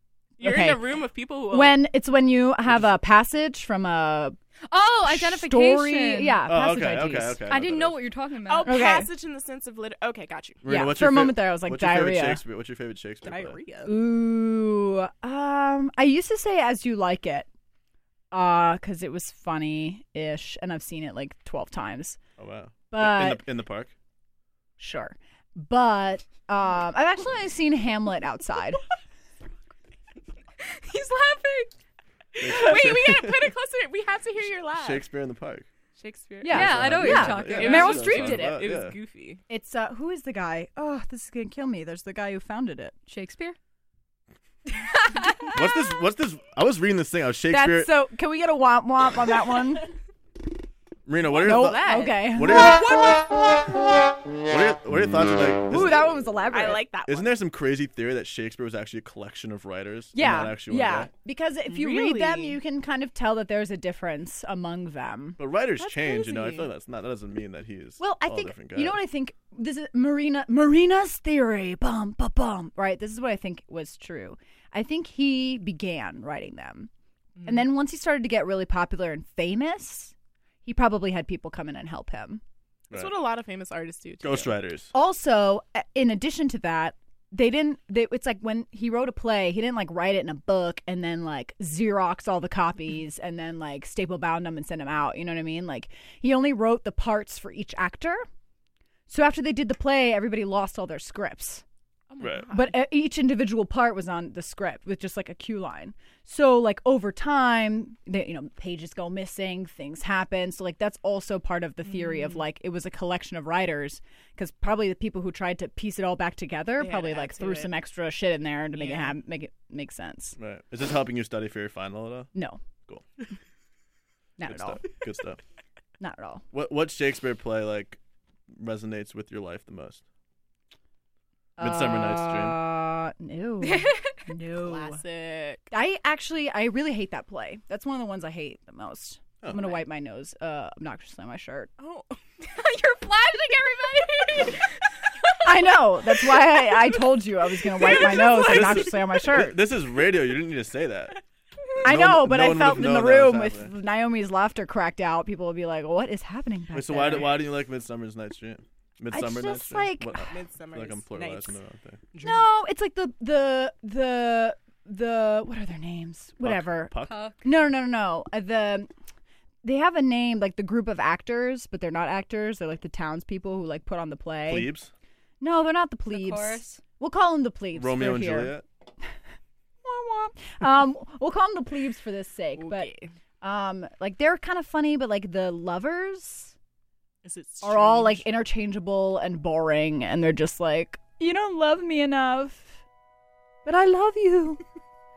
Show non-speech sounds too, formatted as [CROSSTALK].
You're Okay. in a room of people who when it's when you have a passage from a Oh, identification. story. Yeah, Oh, passage okay, IDs. okay, okay. I didn't that know is. what you're talking about. oh Okay. passage in the sense of lit. Okay, got you. Marina, Yeah, what's for your a fa- moment there, I was like, what's your favorite diarrhea. Shakespeare- What's your favorite Shakespeare? play? Diarrhea. Ooh, um, I used to say "as you like it," uh, because it was funny ish, and I've seen it like twelve times. Oh wow. But in the in the park. sure, but um, I've actually only seen Hamlet outside. He's [LAUGHS] laughing. Wait, we gotta put it closer. We have to hear your laugh. Shakespeare in the park. Shakespeare. Yeah. Yeah, I know what you're Yeah. talking Yeah. about. It Meryl was- Streep did it. It Uh, Yeah. was goofy. It's uh, who is the guy? Oh, this is gonna kill me. There's the guy who founded it. Shakespeare? [LAUGHS] What's this? What's this? I was reading this thing. I was Shakespeare. That's so. Can we get a womp womp on [LAUGHS] that one? Marina, what are your Nope. thou- Okay. [LAUGHS] What are your, what are your, what are your thoughts on like? Ooh, is- that one was elaborate. I like that. Isn't one. there some crazy theory that Shakespeare was actually a collection of writers? and Yeah, not actually one yeah. guy? Because if you read them, Really? you can kind of tell that there's a difference among them. But writers That's change, you know. I crazy. feel like that's not. That doesn't mean that he is. Well, I all think different you know guys. what I think. This is Marina Marina's theory. Bum bum bum. Right. This is what I think was true. I think he began writing them, and then once he started to get really popular and famous, he probably had people come in and help him. That's Right. what a lot of famous artists do. Too. Ghostwriters. also a- in addition to that they didn't they, it's like when he wrote a play he didn't like write it in a book and then like xerox all the copies and then like staple bound them and send them out you know what i mean like he only wrote the parts for each actor so after they did the play everybody lost all their scripts Oh my Right. God. but e- each individual part was on the script with just like a cue line. So like over time, the, you know, pages go missing, things happen. So like that's also part of the theory Mm. of like it was a collection of writers because probably the people who tried to piece it all back together Yeah, probably add like to threw it. some extra shit in there to make it Yeah. have make it make sense. Right. Is this helping you study for your final at all? No, [LAUGHS] Not Good at all. [LAUGHS] stuff. Good stuff. Not at all. What what Shakespeare play like resonates with your life the most? Midsummer Night's Dream. Uh, [LAUGHS] No. no. [LAUGHS] Classic. I actually, I really hate that play. That's one of the ones I hate the most. Oh. I'm gonna wipe my nose uh, obnoxiously on my shirt. Oh, [LAUGHS] [LAUGHS] You're flashing everybody. I know. That's why I, I told you I was gonna wipe my [LAUGHS] nose obnoxiously on my Th- shirt. This is radio. You didn't need to say that. I [LAUGHS] No know, one- but no I one felt in would've the known that was room with happening. Naomi's laughter cracked out. People would be like, "What is happening?" Back Wait, so why do, there?" why do you like Midsummer's Night's Dream? Midsummer just Night's like- Dream. What- I Midsummer. feel like I'm Night's pluralizing the wrong thing. Dream. No, it's like the the the the what are their names? Whatever. Puck. Puck? Puck. No, no, no, no. Uh, the they have a name like the group of actors, but they're not actors. They're like the townspeople who like put on the play. Plebes. No, they're not the The plebes. chorus. We'll call them the plebes. Romeo for and here. Juliet. Wah, wah. um, we'll call them the plebes for this sake. Okay. But um, like they're kind of funny, but like the lovers Is it are all like strange? interchangeable and boring, and they're just like, you don't love me enough, but I love [LAUGHS] you,